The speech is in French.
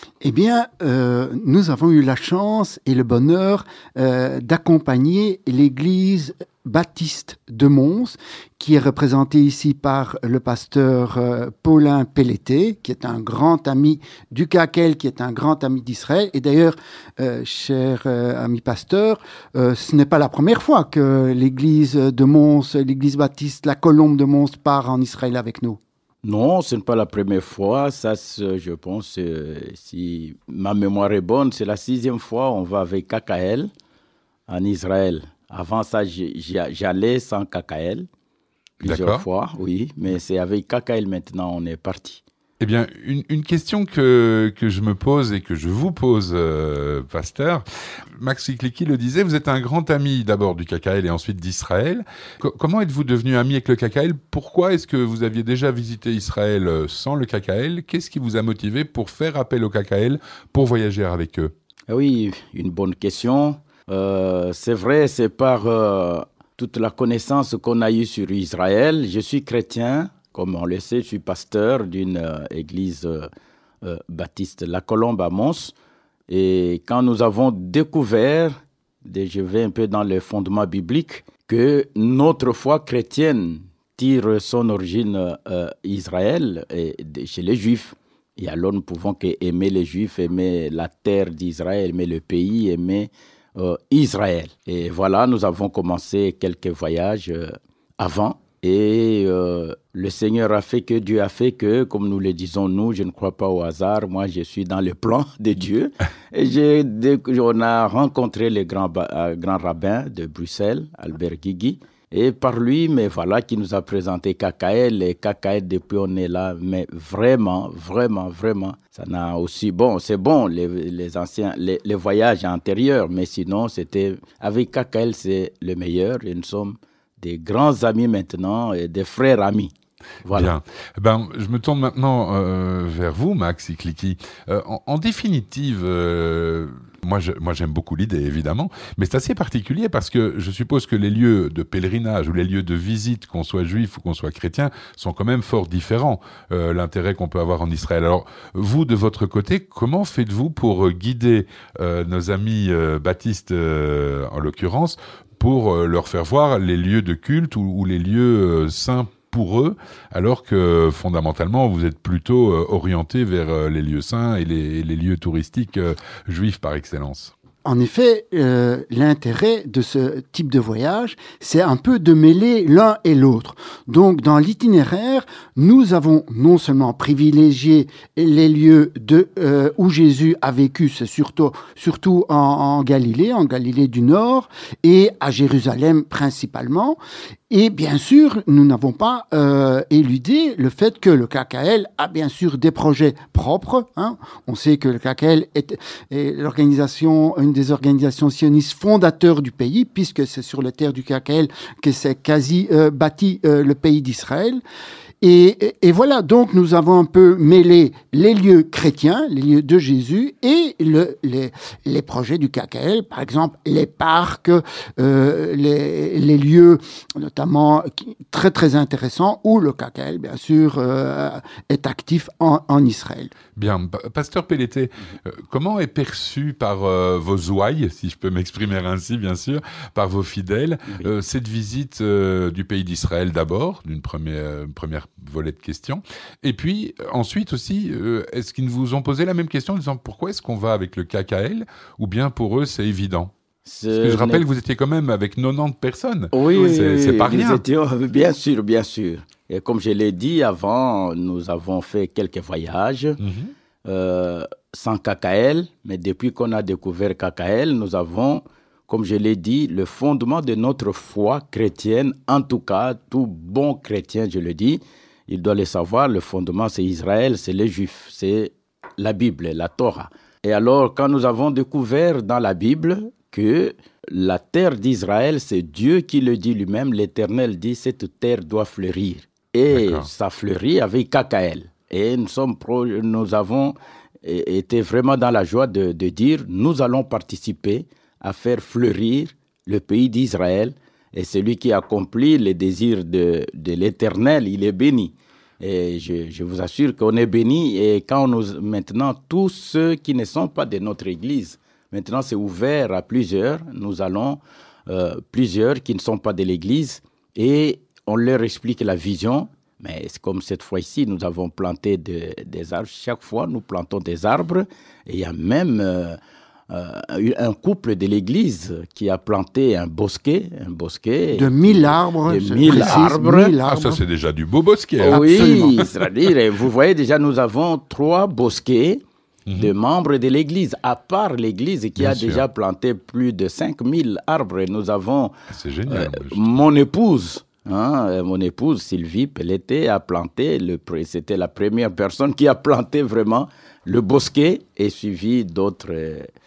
Eh bien, euh, nous avons eu la chance et le bonheur euh, d'accompagner l'Église baptiste de Mons, qui est représentée ici par le pasteur euh, Paulin Pelleté, qui est un grand ami du Kakel, qui est un grand ami d'Israël. Et d'ailleurs, euh, cher ami pasteur, ce n'est pas la première fois que l'église de Mons, l'église baptiste, la colombe de Mons part en Israël avec nous. Non, ce n'est pas la première fois. Ça, je pense, euh, si ma mémoire est bonne, c'est la sixième fois on va avec KKL en Israël. Avant ça, j'allais sans KKL plusieurs fois, oui, mais c'est avec KKL maintenant on est parti. Eh bien, une, question que, que je me pose et que je vous pose, euh, pasteur, Max Clicky le disait, vous êtes un grand ami d'abord du KKL et ensuite d'Israël. Co comment êtes-vous devenu ami avec le KKL? Pourquoi est-ce que vous aviez déjà visité Israël euh, sans le KKL? Qu'est-ce qui vous a motivé pour faire appel au KKL pour voyager avec eux? Oui, une bonne question. Euh, c'est vrai, c'est par toute la connaissance qu'on a eue sur Israël. Je suis chrétien, comme on le sait, je suis pasteur d'une euh, église baptiste, la Colombe à Mons. Et quand nous avons découvert, je vais un peu dans les fondements bibliques, que notre foi chrétienne tire son origine Israël et chez les Juifs. Et alors nous pouvons aimer les Juifs, aimer la terre d'Israël, aimer le pays, aimer euh, Israël. Et voilà, nous avons commencé quelques voyages euh, avant. Et euh, le Seigneur a fait que Dieu a fait que, comme nous le disons nous, je ne crois pas au hasard. Moi, je suis dans le plan de Dieu. Et j'ai, on a rencontré le grand, grand rabbin de Bruxelles, Albert Guigui. Et par lui, mais voilà, qui nous a présenté KKL. Et KKL, depuis on est là, mais vraiment, vraiment, vraiment, ça n'a aussi, bon, c'est bon, les, les anciens, les, les, voyages antérieurs, mais sinon, c'était, avec KKL, c'est le meilleur. Et nous sommes des grands amis maintenant et des frères amis. Voilà. Bien. Ben, je me tourne maintenant euh, vers vous, Max Clicky. Euh, en, en, définitive, euh, moi, moi, j'aime beaucoup l'idée, évidemment, mais c'est assez particulier parce que je suppose que les lieux de pèlerinage ou les lieux de visite, qu'on soit juif ou qu'on soit chrétien, sont quand même fort différents. Euh, L'intérêt qu'on peut avoir en Israël. Alors, vous, de votre côté, comment faites-vous pour guider nos amis baptistes, en l'occurrence, pour leur faire voir les lieux de culte ou, les lieux saints pour eux, alors que fondamentalement, vous êtes plutôt euh, orienté vers euh, les lieux saints et les, lieux touristiques euh, juifs par excellence. En effet, euh, l'intérêt de ce type de voyage, c'est un peu de mêler l'un et l'autre. Donc, dans l'itinéraire, nous avons non seulement privilégié les lieux de, euh, où Jésus a vécu, c'est surtout, en Galilée, en Galilée du Nord, et à Jérusalem principalement. Et bien sûr, nous n'avons pas euh, éludé le fait que le KKL a bien sûr des projets propres. Hein. On sait que le KKL est, est l'organisation, une des organisations sionistes fondateurs du pays, puisque c'est sur les terres du KKL que s'est quasi euh, bâti euh, le pays d'Israël. Et, voilà, donc nous avons un peu mêlé les lieux chrétiens, les lieux de Jésus, et le, les, les, projets du KKL, par exemple les parcs, euh, les, les, lieux notamment très très intéressants, où le KKL, bien sûr, euh, est actif en, en, Israël. Bien, Pasteur Pelleté, euh, comment est perçu par vos ouailles, si je peux m'exprimer ainsi, bien sûr, par vos fidèles, oui. cette visite du pays d'Israël d'abord, d'une première, première volet de questions. Et puis, ensuite aussi, euh, est-ce qu'ils vous ont posé la même question en disant pourquoi est-ce qu'on va avec le KKL Ou bien pour eux, c'est évident? Parce que je rappelle que vous étiez quand même avec 90 personnes. Oui, c'est pas rien. Étions, bien sûr, bien sûr. Et comme je l'ai dit avant, nous avons fait quelques voyages mm -hmm. euh, sans KKL, mais depuis qu'on a découvert KKL, nous avons comme je l'ai dit, le fondement de notre foi chrétienne, en tout cas, tout bon chrétien, je le dis, il doit le savoir, le fondement c'est Israël, c'est les Juifs, c'est la Bible, la Torah. Et alors, quand nous avons découvert dans la Bible que la terre d'Israël, c'est Dieu qui le dit lui-même, l'Éternel dit, cette terre doit fleurir. Et ça fleurit avec Kakaël. Et nous, sommes nous avons été vraiment dans la joie de, dire, nous allons participer à faire fleurir le pays d'Israël. Et celui qui accomplit les désirs de, de l'Éternel, il est béni. Et je, vous assure qu'on est béni. Et quand nous, maintenant, tous ceux qui ne sont pas de notre Église, maintenant c'est ouvert à plusieurs. Nous allons, euh, plusieurs qui ne sont pas de l'Église, et on leur explique la vision. Mais c'est comme cette fois-ci, nous avons planté des arbres. Chaque fois, nous plantons des arbres. Et il y a même euh, un couple de l'église qui a planté un bosquet, un bosquet de mille arbres, de mille arbres. Ah, ça c'est déjà du beau bosquet. Hein. Oui, c'est-à-dire, vous voyez déjà, nous avons trois bosquets mhm. de membres de l'église, à part l'église qui a déjà planté plus de 5000 arbres. Nous avons c'est génial, euh, mon épouse. Hein, euh, mon épouse Sylvie Pelleté a planté, c'était la première personne qui a planté vraiment le bosquet et suivi d'autres